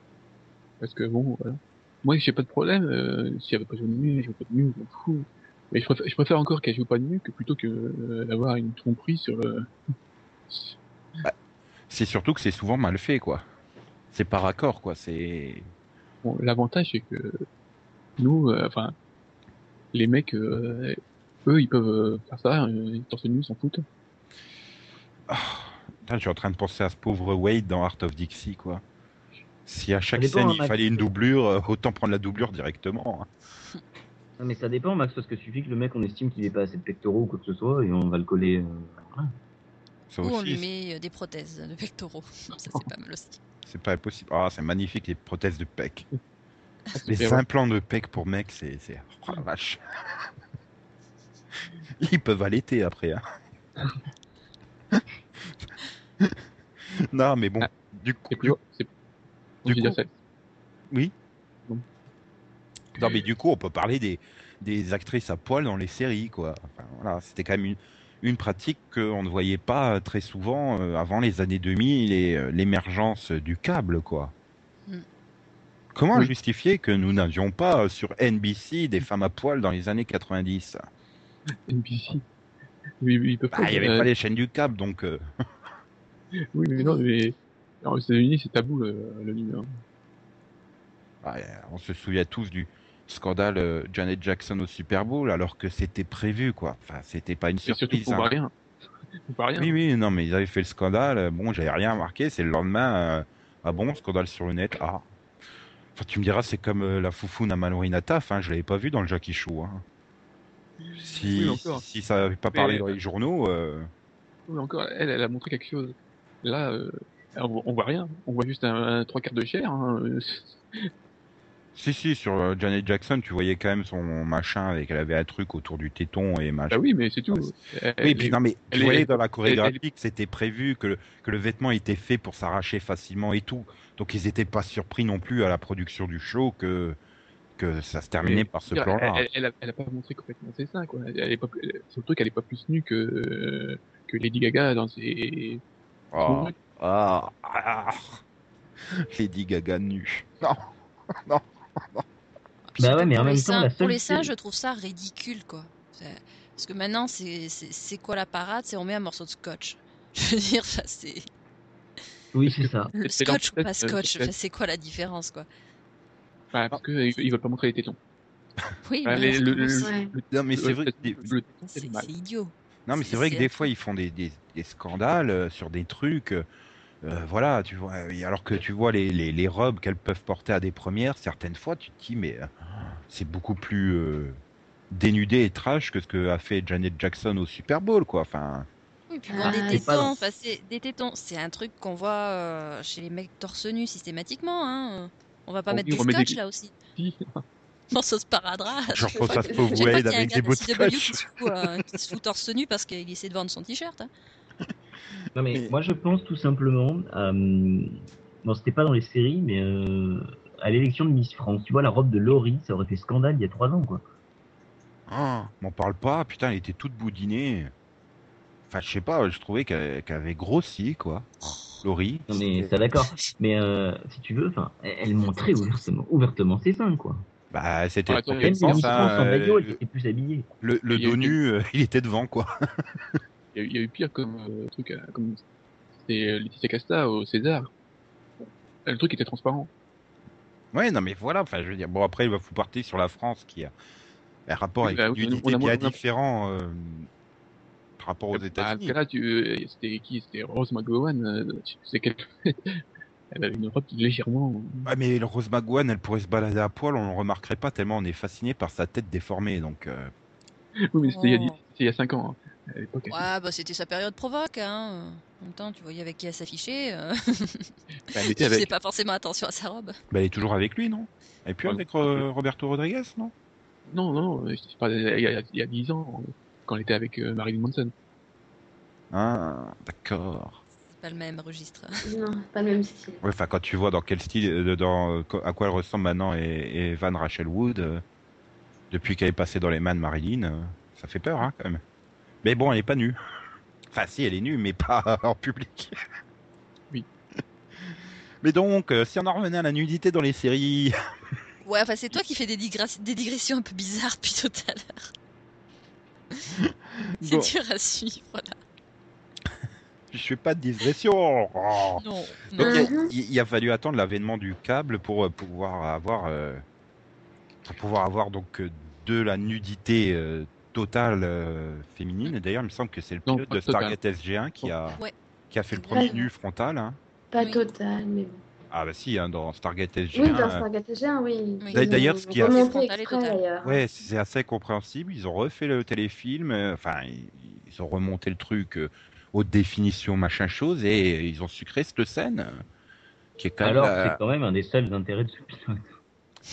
Parce que bon, voilà. Moi, j'ai pas de problème. Euh, si elle veut pas de nu, joue pas de nu, je m'en fous. Mais je préfère, je préfère encore qu'elle joue pas de nu que plutôt que euh, d'avoir une tromperie sur le. c'est surtout que c'est souvent mal fait, quoi. C'est par accord, quoi. C'est Bon, l'avantage c'est que nous, euh, enfin, les mecs, euh, eux, ils peuvent euh, faire ça, euh, torse nu, ils s'en foutent. Putain, je suis en train de penser à ce pauvre Wade dans Art of Dixie, quoi. Si à chaque scène hein, il fallait une doublure, autant prendre la doublure directement. hein. Non, mais ça dépend, Max, parce que suffit que le mec, on estime qu'il ait pas assez de pectoraux ou quoi que ce soit, et on va le coller. euh. Ça Ou on lui met euh, des prothèses de pectoraux. Ça, c'est pas mal aussi. c'est pas impossible. Ah, c'est magnifique les prothèses de pec. Ah, Les implants de pec pour mec, c'est. c'est- Oh la vache. Ils peuvent allaiter après. Hein. non, mais bon. Ah, Du coup, C'est plus. C'est... Du coup- ça- non, mais du coup, on peut parler des, des actrices à poil dans les séries, quoi. Enfin, voilà, c'était quand même une, une pratique qu'on ne voyait pas très souvent euh, avant les années 2000 et euh, l'émergence du câble, quoi. Mm. Comment Oui. justifier que nous n'avions pas euh, sur NBC des femmes à poil dans les années 90 NBC. Bah, Il n'y avait euh, pas les chaînes du câble, donc. euh, Oui, mais non, mais. Alors, aux États-Unis, c'est tabou le, le ouais, on se souvient tous du scandale euh, Janet Jackson au Super Bowl, alors que c'était prévu, quoi. Enfin, c'était pas une Et surtout, surprise. faut hein. rien. Rien. Oui, oui, non, mais ils avaient fait le scandale. Bon, j'avais rien remarqué. C'est le lendemain. euh, ah bon, scandale sur le net. Ah. Enfin, tu me diras, c'est comme euh, la foufoune à Mallory Taf. Hein, je l'avais pas vu dans le Jackie Show. Hein. Si, Oui, si ça avait pas Mais- parlé dans les journaux. euh, Oui, encore, elle, elle a montré quelque chose. Là, on, on voit rien. On voit juste un, un trois quarts de chair. Hein. Si, si, sur euh, Janet Jackson, tu voyais quand même son machin avec. Elle avait un truc autour du téton et machin. Bah oui, mais c'est tout. Elle- Oui, puis non, mais tu voyais dans la chorégraphie que c'était prévu, que le, que le vêtement était fait pour s'arracher facilement et tout. Donc ils étaient pas surpris non plus à la production du show que, que ça se terminait Mais, par ce plan-là. elle, elle elle a pas montré complètement ses seins, quoi. Elle est pas, le truc, elle est pas plus nue que, euh, que Lady Gaga dans ses. Oh. Ah, ah. Lady Gaga nue. Non, non. Bah ouais, mais en pour même les temps, seins- la Pour les série- je trouve ça ridicule, quoi. Parce que maintenant, c'est quoi la parade? C'est on met un morceau de scotch. Je veux dire, ça, c'est Oui, c'est ça. le scotch ou pas euh, scotch. c'est- quoi la différence, quoi? Bah, parce que ils, ils veulent pas montrer les tétons. Oui, Bah, mais non, le- le- c'est- Ouais. Non, mais c'est vrai, que c'est idiot. non, mais c'est- vrai que des fois ils font des, des, des scandales euh, sur des trucs. Euh, euh, voilà, tu vois. et Alors que tu vois les, les, les robes qu'elles peuvent porter à des premières, certaines fois, tu te dis mais euh, c'est beaucoup plus euh, dénudé et trash que ce que a fait Janet Jackson au Super Bowl, quoi. Enfin. Oui, puis Ah, voir des pas tétons, c'est- des tétons, c'est un truc qu'on voit euh, chez les mecs torse nu systématiquement. Hein. On va pas mettre du remet des- scotch là aussi. Si. morceau de sparadrap. Je repense à ce pauvre pas Wade avec des de beaux CW qui scotch. se, fout, euh, qui se fout torse nu parce qu'il essaie de vendre son t-shirt. hein. Non mais, Mais- moi je pense tout simplement, euh, non c'était pas dans les séries, mais euh, à l'élection de Miss France, tu vois la robe de Laurie, ça aurait fait scandale il y a trois ans quoi. Ah, m'en parle pas, putain, elle était toute boudinée. Enfin, je sais pas, je trouvais qu'elle avait grossi, quoi. Laurie. Non mais ça d'accord, mais euh, si tu veux, enfin, elle, elle montrait ouvertement, ouvertement ses seins quoi. Bah, c'était Ouais, sens, France hein, en maillot, elle euh, était plus habillée. le, le dos nu, euh, il était devant, quoi. Il y, a eu- il y a eu pire comme euh, truc, euh, comme c'était euh, Laetitia Casta au César. Le truc était transparent. Ouais, non, mais voilà, enfin, je veux dire, bon, après, il va vous partir sur la France qui a un rapport Oui, avec bah, une on a- unité on a- bien on a- différent euh, par rapport aux Bah, États-Unis. là, tu, euh, c'était qui? C'était Rose McGowan. euh, tu sais quelle... Elle avait une robe qui légèrement. Ouais, mais le Rose McGowan, elle pourrait se balader à poil, on ne remarquerait pas tellement on est fasciné par sa tête déformée, donc... euh, Oui, mais c'était il y a Oh. dix- c'était il y a 5 ans. hein. À l'époque, elle- Ouais, bah c'était sa période provoque. Hein. En même temps, tu voyais avec qui elle s'affichait. Euh... elle tu était avec. pas forcément attention à sa robe. bah, elle est toujours avec lui, non? Elle est plus Ouais. avec euh, Roberto Rodriguez, non? Non, non, euh, je parle il y a, il y a 10 ans, quand elle était avec euh, Marilyn Manson. Ah, d'accord. C'est pas le même registre. Non, c'est pas le même style. Ouais, enfin, quand tu vois dans quel style, dans, à quoi elle ressemble maintenant et, et Van Rachel Wood, euh, depuis qu'elle est passée dans les mains de Marilyn, euh, ça fait peur, hein, quand même. Mais bon, elle est pas nue. Enfin, si, elle est nue, mais pas en public. Oui. Mais donc, euh, si on en revenait à la nudité dans les séries, Ouais, enfin c'est toi qui fais des, digressions- des digressions un peu bizarres depuis tout à l'heure. C'est bon, dur à suivre. Voilà. je fais pas de digression. Oh. Non. Donc, il, a fallu attendre l'avènement du câble pour euh, pouvoir avoir, euh, pour pouvoir avoir donc de la nudité euh, totale euh, féminine. D'ailleurs, il me semble que c'est le Non, pilote pas de. Stargate SG1 qui a, Ouais. qui a fait le premier nu frontal. hein. Pas Oui. total, mais bon. Ah bah si, hein, dans Stargate SG1. Oui, dans euh, Stargate SG1, oui. D'ailleurs, ce qui a- exprès. Ouais, c'est assez compréhensible. Ils ont refait le téléfilm. euh, Enfin, ils, ils ont remonté le truc euh, haute définition, machin chose, et ils ont sucré cette scène qui est quand même. Alors la- c'est quand même un des seuls intérêts de ce pilote.